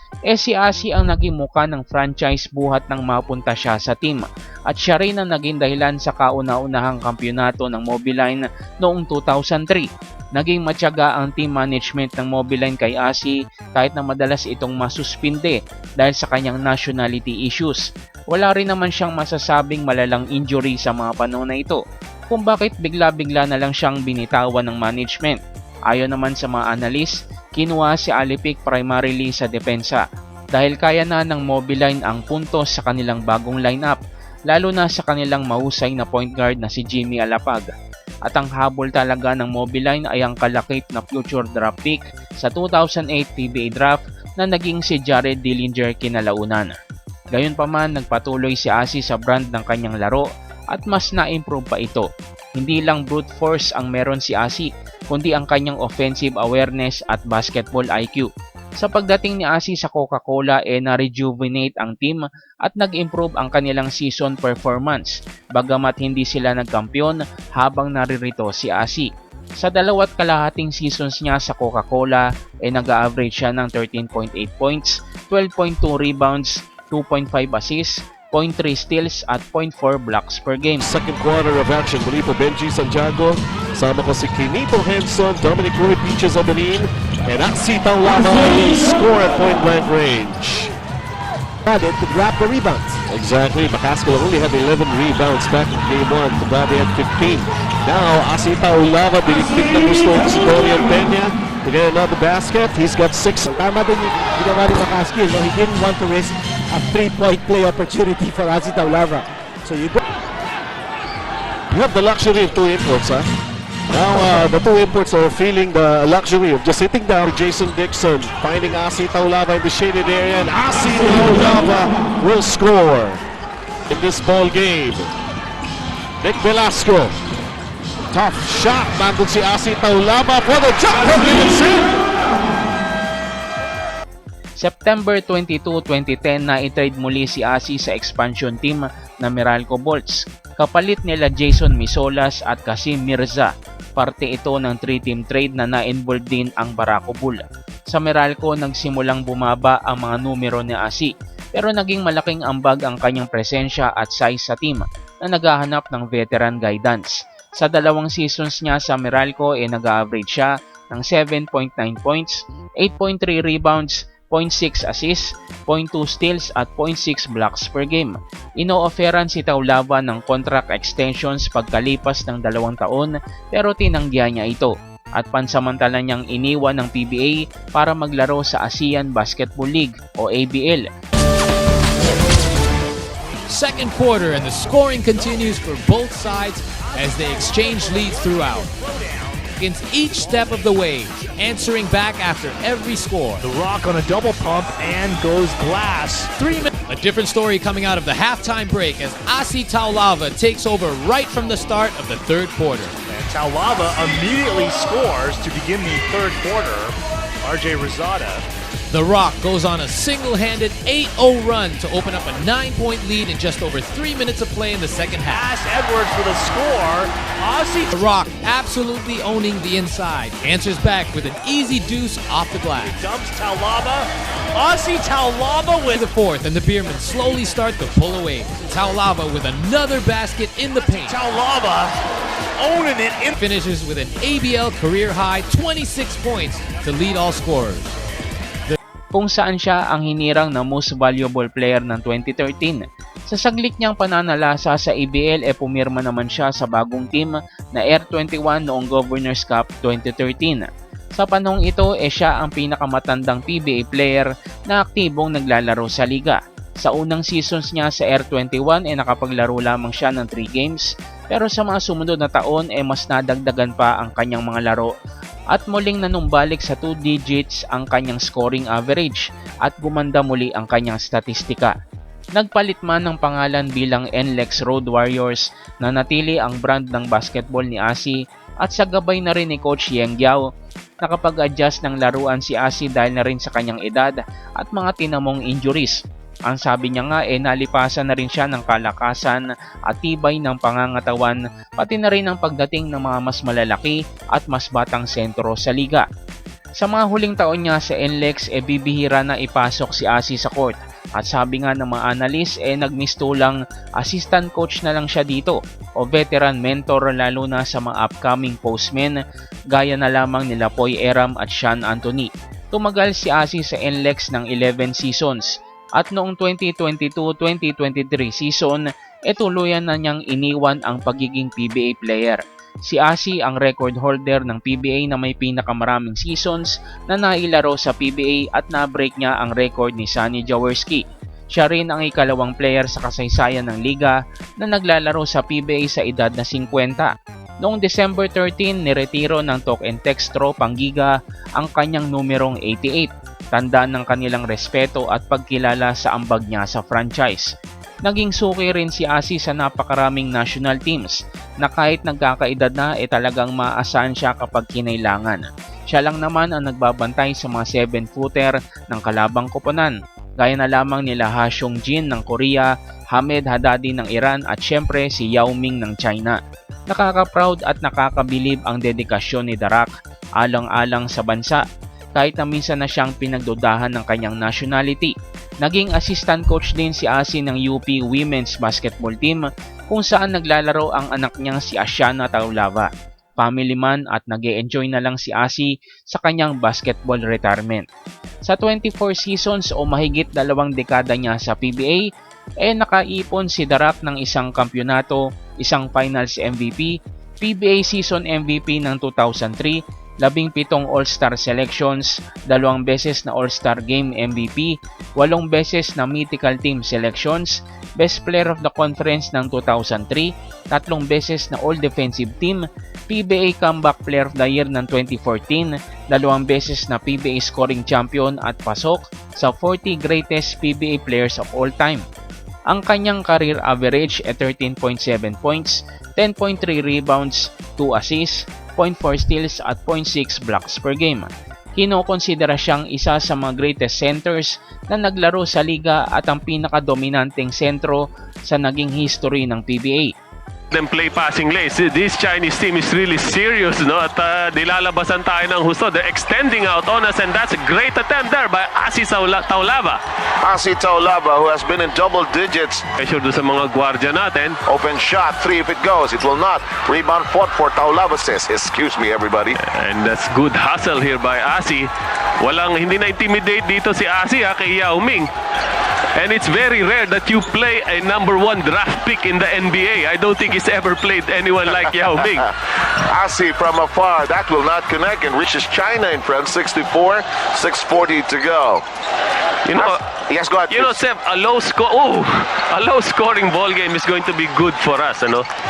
eh si Asi ang naging muka ng franchise buhat nang mapunta siya sa team. At siya rin ang naging dahilan sa kauna-unahang kampyonato ng Mobiline noong 2003. Naging matyaga ang team management ng Mobiline kay Asi kahit na madalas itong masuspinde dahil sa kanyang nationality issues. wala rin naman siyang masasabing malalang injury sa mga panahon na ito kung bakit bigla-bigla na lang siyang binitawan ng management. Ayon naman sa mga analyst, kinuha si Alipik primarily sa depensa dahil kaya na ng Mobiline ang puntos sa kanilang bagong lineup lalo na sa kanilang mahusay na point guard na si Jimmy Alapag. At ang habol talaga ng Mobiline ay ang kalakip na future draft pick sa 2008 PBA draft na naging si Jared Dillinger kinalaunan. Gayunpaman, nagpatuloy si Asi sa brand ng kanyang laro at mas na-improve pa ito. Hindi lang brute force ang meron si Asi, kundi ang kanyang offensive awareness at basketball IQ. Sa pagdating ni Asi sa Coca-Cola e na-rejuvenate ang team at nag-improve ang kanilang season performance bagamat hindi sila nagkampiyon habang naririto si Asi. Sa dalawat kalahating seasons niya sa Coca-Cola ay nag-average siya ng 13.8 points, 12.2 rebounds, 2.5 assists, 0.3 steals at 0.4 blocks per game. Second quarter of action. Muli po Benji Santiago. Sama ko si Kinito Henson, Dominic Roy Peaches Obenin, and Axie Taulava will score at point blank range. It to grab the rebounds. Exactly. Macascal only had 11 rebounds back in game 1. Mabade had 15. Now, Axie Taulava, diniktik na gusto si Dorian Peña to get another basket. He's got six. Tama din yung ginawa ni Makaskil. Eh, no? He didn't want to risk a three-point play opportunity for Azi Taulava. So you go. You have the luxury of two imports, huh? Now, uh, the two imports are feeling the luxury of just sitting down. Jason Dixon finding Asi Taulava in the shaded area, and Asi Taulava will score in this ball game. Nick Velasco. Tough shot. Nandun si Asi Taulava for the jump hook. It's in. September 22, 2010 na i-trade muli si Asi sa expansion team na Meralco Bolts. Kapalit nila Jason Misolas at Kasim Mirza. Parte ito ng 3-team trade na na-involve din ang Barako Bull. Sa Meralco nagsimulang bumaba ang mga numero ni Asi pero naging malaking ambag ang kanyang presensya at size sa team na naghahanap ng veteran guidance. Sa dalawang seasons niya sa Meralco ay nag-average siya ng 7.9 points, 8.3 rebounds, 0.6 assists, 0.2 steals at 0.6 blocks per game. Ino-offeran si Taulava ng contract extensions pagkalipas ng dalawang taon pero tinanggihan niya ito at pansamantala niyang iniwan ng PBA para maglaro sa ASEAN Basketball League o ABL Second quarter, and the scoring continues for both sides as they exchange leads throughout. Against each step of the way, answering back after every score. The Rock on a double pump and goes glass. Three minutes. A different story coming out of the halftime break as Asi Taulava takes over right from the start of the third quarter. And Taulava immediately scores to begin the third quarter. RJ Rosada. The Rock goes on a single-handed 8-0 run to open up a 9-point lead in just over 3 minutes of play in the second half. Pass Edwards with a score. Ozzy The Rock absolutely owning the inside. Answers back with an easy deuce off the glass. dumps Taulava. Ozzy Taulava To with the fourth, and the Beermen slowly start to pull away. Taulava with another basket in the paint. Taulava owning it in Finishes with an ABL career high 26 points to lead all scorers. Kung saan siya ang hinirang na most valuable player ng 2013. Sa saglit niyang pananalasa sa ABL e pumirma naman siya sa bagong team na Air 21 noong Governors Cup 2013. Sa panahong ito e siya ang pinakamatandang PBA player na aktibong naglalaro sa liga. Sa unang seasons niya sa Air 21 e nakapaglaro lamang siya ng 3 games pero sa mga sumunod na taon e mas nadagdagan pa ang kanyang mga laro at muling nanumbalik sa 2 digits ang kanyang scoring average at gumanda muli ang kanyang statistika. Nagpalit man ng pangalan bilang NLEX Road Warriors na natili ang brand ng basketball ni Asi at sa gabay na rin ni Coach Yeng Giao, nakapag-adjust ng laruan si Asi dahil na rin sa kanyang edad at mga tinamong injuries. Ang sabi niya nga eh nalipasan na rin siya ng kalakasan at tibay ng pangangatawan pati na rin ang pagdating ng mga mas malalaki at mas batang sentro sa liga. Sa mga huling taon niya sa NLEX e bibihira na ipasok si Asi sa court at sabi nga ng mga analyst eh nagmisto lang assistant coach na lang siya dito o veteran mentor lalo na sa mga upcoming postmen gaya na lamang nila Poy Eram at Sean Anthony. Tumagal si Asi sa NLEX ng 11 seasons At noong 2022-2023 season, e tuluyan na niyang iniwan ang pagiging PBA player. Si Asi ang record holder ng PBA na may pinakamaraming seasons na nailaro sa PBA at na-break niya ang record ni Sunny Jaworski. Siya rin ang ikalawang player sa kasaysayan ng liga na naglalaro sa PBA sa edad na 50. Noong December 13, niretiro ng Talk and Text Tropang Giga ang kanyang numerong 88, tanda ng kanilang respeto at pagkilala sa ambag niya sa franchise. Naging suki rin si Asi sa napakaraming national teams na kahit nagkakaedad na e talagang maasahan siya kapag kinailangan. Siya lang naman ang nagbabantay sa mga 7-footer ng kalabang koponan, gaya na lamang nila Ha Jin ng Korea, Hamed Haddadi ng Iran at syempre si Yao Ming ng China. Nakaka-proud at nakakabilib ang dedikasyon ni Darak alang-alang sa bansa kahit na minsan na siyang pinagdudahan ng kanyang nationality. Naging assistant coach din si Asi ng UP Women's Basketball Team kung saan naglalaro ang anak niyang si Asiana Taulava. Family man at nag enjoy na lang si Asi sa kanyang basketball retirement. Sa 24 seasons o mahigit dalawang dekada niya sa PBA, eh nakaipon si Darak ng isang kampyonato, isang finals MVP, PBA season MVP ng 2003, labing pitong All-Star selections, dalawang beses na All-Star Game MVP, walong beses na Mythical Team selections, Best Player of the Conference ng 2003, tatlong beses na All-Defensive Team, PBA Comeback Player of the Year ng 2014, dalawang beses na PBA Scoring Champion at pasok sa 40 Greatest PBA Players of All Time. Ang kanyang career average ay 13.7 points, 10.3 rebounds, 2 assists, 0.4 steals at 0.6 blocks per game. Kinokonsidera siyang isa sa mga greatest centers na naglaro sa liga at ang pinakadominanteng sentro sa naging history ng PBA. Them play passing lanes. This Chinese team is really serious, no? At uh, nilalabasan tayo ng husto. They're extending out on us and that's a great attempt there by Asi Taula- Taulava. Asi Taulaba, who has been in double digits. Pressure doon sa mga gwardya natin. Open shot, three if it goes. It will not. Rebound fought for Taulaba says. Excuse me, everybody. And that's good hustle here by Asi. Walang, hindi na-intimidate dito si Asi ha, kay Yao Ming. And it's very rare that you play a number one draft pick in the NBA. I don't think he's ever played anyone like Yao Ming. I see from afar. That will not connect and reaches China in front. 64, 640 to go. You know, Yes, go ahead. you know. Seth, a low score, oh, a low scoring ball game is going to be good for us, ano?